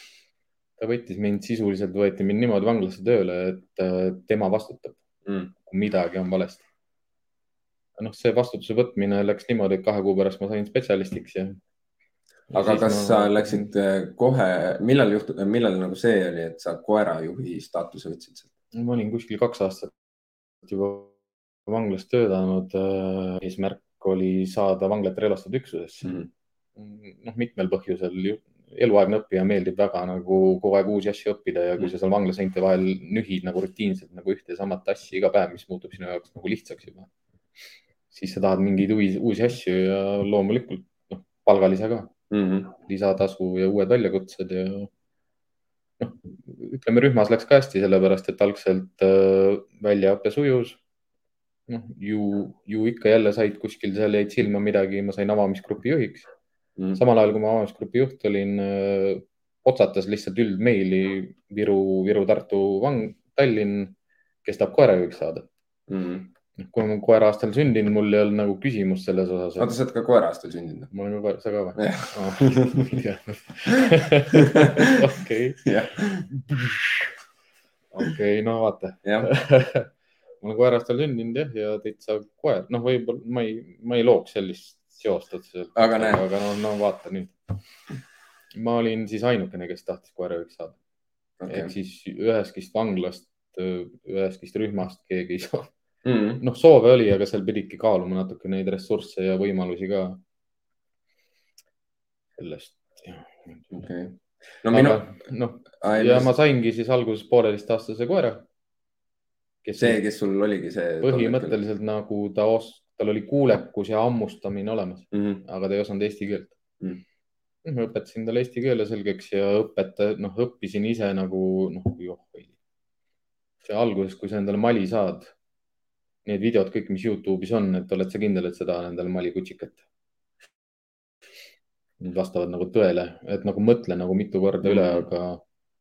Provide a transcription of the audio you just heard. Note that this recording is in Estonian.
ta võttis mind sisuliselt, võeti mind niimoodi vanglasse tööle, et tema vastutab mm., kui midagi on valesti. Noh, see vastutuse võtmine läks niimoodi, et kahe kuu pärast ma sain spetsialistiks ja aga kas ma... sa läksid äh, kohe, millal juhtus, millal nagu see oli, et sa koerajuhi staatuse võtsid sealt? ma olin kuskil kaks aastat juba vanglas töötanud. Äh, eesmärk oli saada vanglate relvastatud üksusesse mm. -hmm. noh, mitmel põhjusel. eluaegne õppija meeldib väga nagu kogu aeg uusi asju õppida ja kui mm. sa seal vanglaseinte vahel nühid nagu rutiinselt nagu ühte ja samat asja iga päev, mis muutub sinu jaoks nagu lihtsaks juba, siis sa tahad mingeid uusi asju ja loomulikult noh, palgalisa ka mm -hmm. lisatasu ja uued väljakutsed ja noh, ütleme rühmas läks ka hästi, sellepärast et algselt äh, väljaõpe sujus. noh, ju, ju ikka jälle said kuskil seal jäid silma midagi, ma sain avamisgrupi juhiks mm. -hmm. samal ajal, kui ma avamisgrupi juht olin äh,, otsatas lihtsalt üldmeili Viru, Viru, Tartu, Vang, Tallinn, kes tahab koerajuhiks saada mm. -hmm kui ma koera aastal sündinud, mul ei olnud nagu küsimust selles osas oota, sa oled ka koera aastal sündinud? ma olen ka koer, sa ka või? okei. okei, no vaata. ma olen koera aastal sündinud jah, ja täitsa koer, noh, võib-olla ma ei, ma ei looks sellist seost otseselt. aga, aga no, no vaata nüüd. ma olin siis ainukene, kes tahtis koerajuhiks saada okay.. ehk siis ühestki vanglast, ühestki rühmast keegi ei saanud mm.. noh, soove oli, aga seal pididki kaaluma natuke neid ressursse ja võimalusi ka. sellest. okei okay.. no minu. noh, ja ma saingi siis alguses pooleteistaastase koera. see, kes sul oligi see? põhimõtteliselt nagu ta os-, tal oli kuulekus ja hammustamine olemas mm, -hmm. aga ta ei osanud eesti keelt mm. -hmm ma õpetasin talle eesti keele selgeks ja õpeta-, noh, õppisin ise nagu noh, joh, see alguses, kui sa endale mali saad, need videod kõik, mis Youtube'is on, et oled sa kindel, et sa tahad endale Mali kutsikat? Need vastavad nagu tõele, et nagu mõtle nagu mitu korda mm. üle, aga